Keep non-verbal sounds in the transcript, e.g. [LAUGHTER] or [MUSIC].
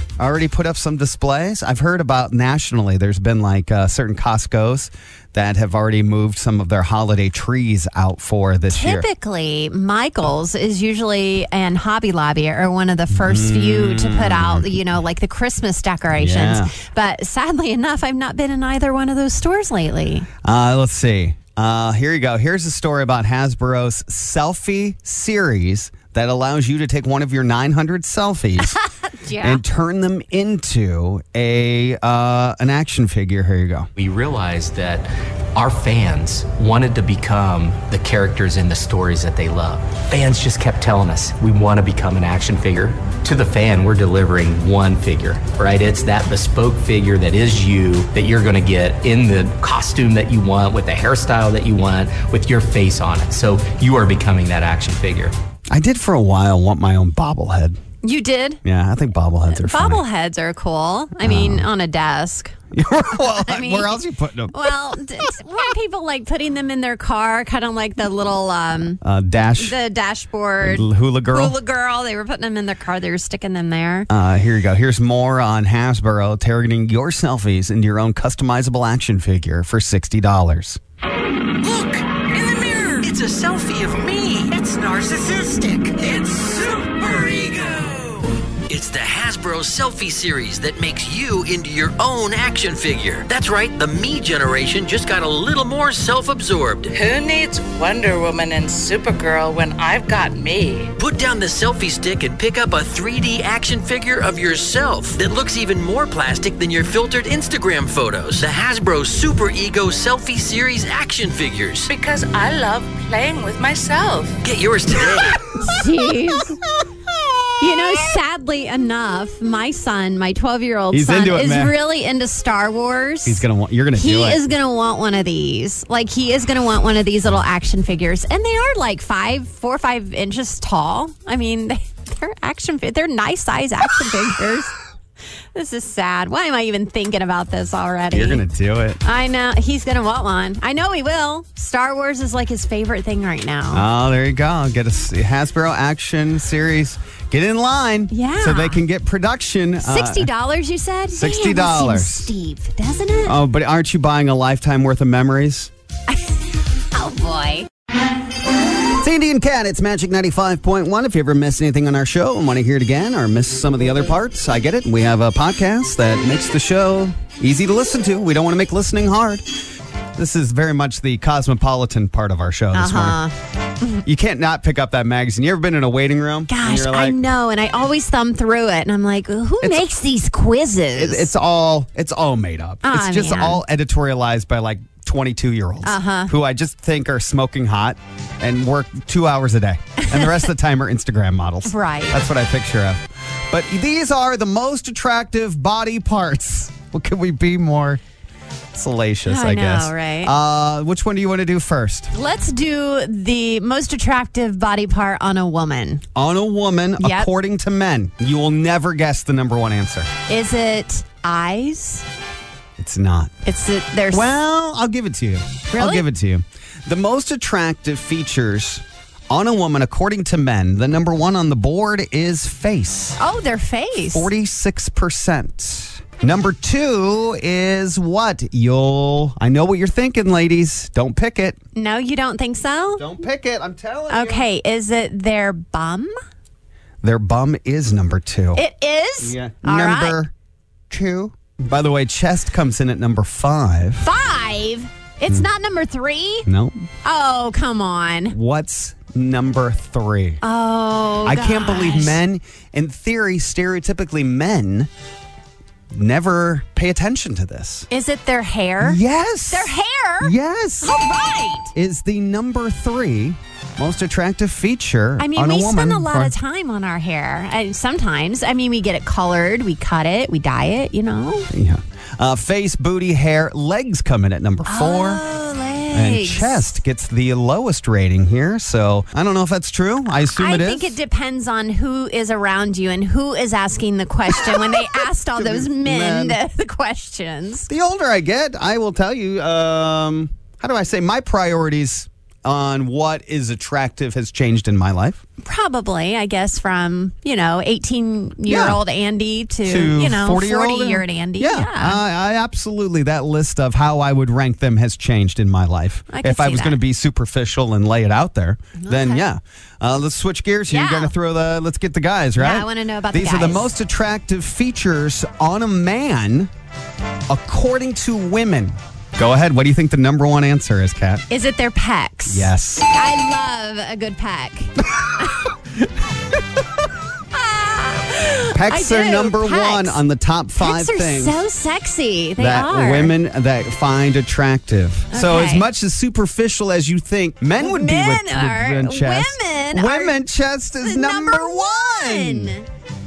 already put up some displays? I've heard about nationally. There's been like uh, certain Costco's that have already moved some of their holiday trees out for this year. Typically, Michaels is usually and Hobby Lobby are one of the first few to put out, you know, like the Christmas decorations. Mm. Yeah. But sadly enough, I've not been in either one of those stores lately. Uh, let's see. Uh, here you go. Here's a story about Hasbro's selfie series that allows you to take one of your 900 selfies [LAUGHS] Yeah. and turn them into a uh, an action figure. Here you go. We realized that our fans wanted to become the characters in the stories that they love. Fans just kept telling us, we want to become an action figure. To the fan, we're delivering one figure, right? It's that bespoke figure that is you that you're going to get in the costume that you want, with the hairstyle that you want, with your face on it. So you are becoming that action figure. I did for a while want my own bobblehead. You did? Yeah, I think bobbleheads are [LAUGHS] funny. Bobbleheads are cool. Oh. I mean, on a desk. well, I mean- where else you putting them? Well, d- [LAUGHS] weren't people like putting them in their car, kind of like the little um Uh, dash the dashboard hula girl. hula girl? They were putting them in their car. They were sticking them there. Uh, here you go. Here's more on Hasbro targeting your selfies into your own customizable action figure for sixty dollars. Look in the mirror. It's a selfie of me. It's narcissistic. It's super ego. It's the Hasbro Selfie Series that makes you into your own action figure. That's right, the me generation just got a little more self absorbed. Who needs Wonder Woman and Supergirl when I've got me? Put down the selfie stick and pick up a 3D action figure of yourself that looks even more plastic than your filtered Instagram photos. The Hasbro Super Ego Selfie Series action figures. Because I love playing with myself. Get yours today. Jeez. You know, sadly enough, my son, my 12 year old He's son, into it, is man. really into Star Wars. He's gonna want. You're gonna He do it. is going to want one of these. Like, he is going to want one of these little action figures. And they are like five, four or five inches tall. I mean, [LAUGHS] they, they're action, fi- they're nice size [LAUGHS] action figures. This is sad. Why am I even thinking about this already? You're gonna do it. I know. He's going to want one. I know he will. Star Wars is like his favorite thing right now. Oh, there you go. Get a s- Hasbro action series. Get in line. Yeah. So they can get production. uh, Sixty dollars, you said. $60. Damn, that seems steep, doesn't it? oh, but aren't you buying a lifetime worth of memories? oh boy. Sandy and Cat, it's Magic 95.1. If you ever miss anything on our show and want to hear it again or miss some of the other parts, I get it. We have a podcast that makes the show easy to listen to. We don't want to make listening hard. This is very much the cosmopolitan part of our show this Uh-huh. morning. You can't not pick up that magazine. You ever been in a waiting room? and Gosh, you're I like, know, and I always thumb through it, and I'm like, who It's- makes these quizzes? It- it's all it's all made up. Ah, it's just man. Uh-huh. all editorialized by like 22 year olds who I just think are smoking hot and work two hours a day, and the rest of the time are Instagram models. [LAUGHS] Right. That's what I picture of. But these are the most attractive body parts. [LAUGHS] What could we be more salacious? I, I know, guess. right? Uh, which one do you want to do first? Let's do the most attractive body part on a woman. On a woman, Yep. according to men, you will never guess the number one answer. Is it eyes? It's not. It's it, there's Well, I'll give it to you. I'll Really? give it to you. The most attractive features on a woman, according to men, the number one on the board is face oh their face. 46%. Number two is what? You'll. I know what you're thinking, ladies. Don't pick it. No, you don't think so? Don't pick it. I'm telling you. Okay, is it their bum? Their bum is number two. It is. yeah. All right. number two. By the way, chest comes in at number five. five. It's Hmm. not number three. No. Oh come on. What's number three? Oh, I can't believe gosh. men, in theory, stereotypically men, never pay attention to this. Is it their hair? Yes. Their hair? Oh. Yes. All right. Is the number three most attractive feature I mean, on a we woman. spend a lot or- of time on our hair. And sometimes, I mean, we get it colored, we cut it, we dye it, you know? Yeah. Uh, face, booty, hair, legs come in at number four. Oh, legs. And chest gets the lowest rating here. So I don't know if that's true. I assume I it is. think it depends on who is around you and who is asking the question [LAUGHS] when they asked all those Men. men [LAUGHS] the, the questions. the older I get, I will tell you, um, how do I say, my priorities on what is attractive has changed in my life Probably, I guess, from, you know, 18 year old Andy to, you know, 40 year -year-old. old Andy. Yeah, Uh, I, I absolutely. That list of how I would rank them has changed in my life. I can if I see was going to that. be superficial and lay it out there, then yeah. Uh, let's switch gears. here. You're Yeah. going to throw the. Let's get the guys right. I wanna know about the these are the guys. most attractive features on a man, according to women. Go ahead. What do you think the number one answer is, Kat? Is it their pecs? Yes. I love a [LAUGHS] good peck. Pecs I are do. number Pecs. one on the top five Pecs Ah, are things. so sexy. They that are. women that find attractive. So Okay. as much as superficial as you think, men would be with, Men with- are- with chest. women are Women chest is The number, one. one.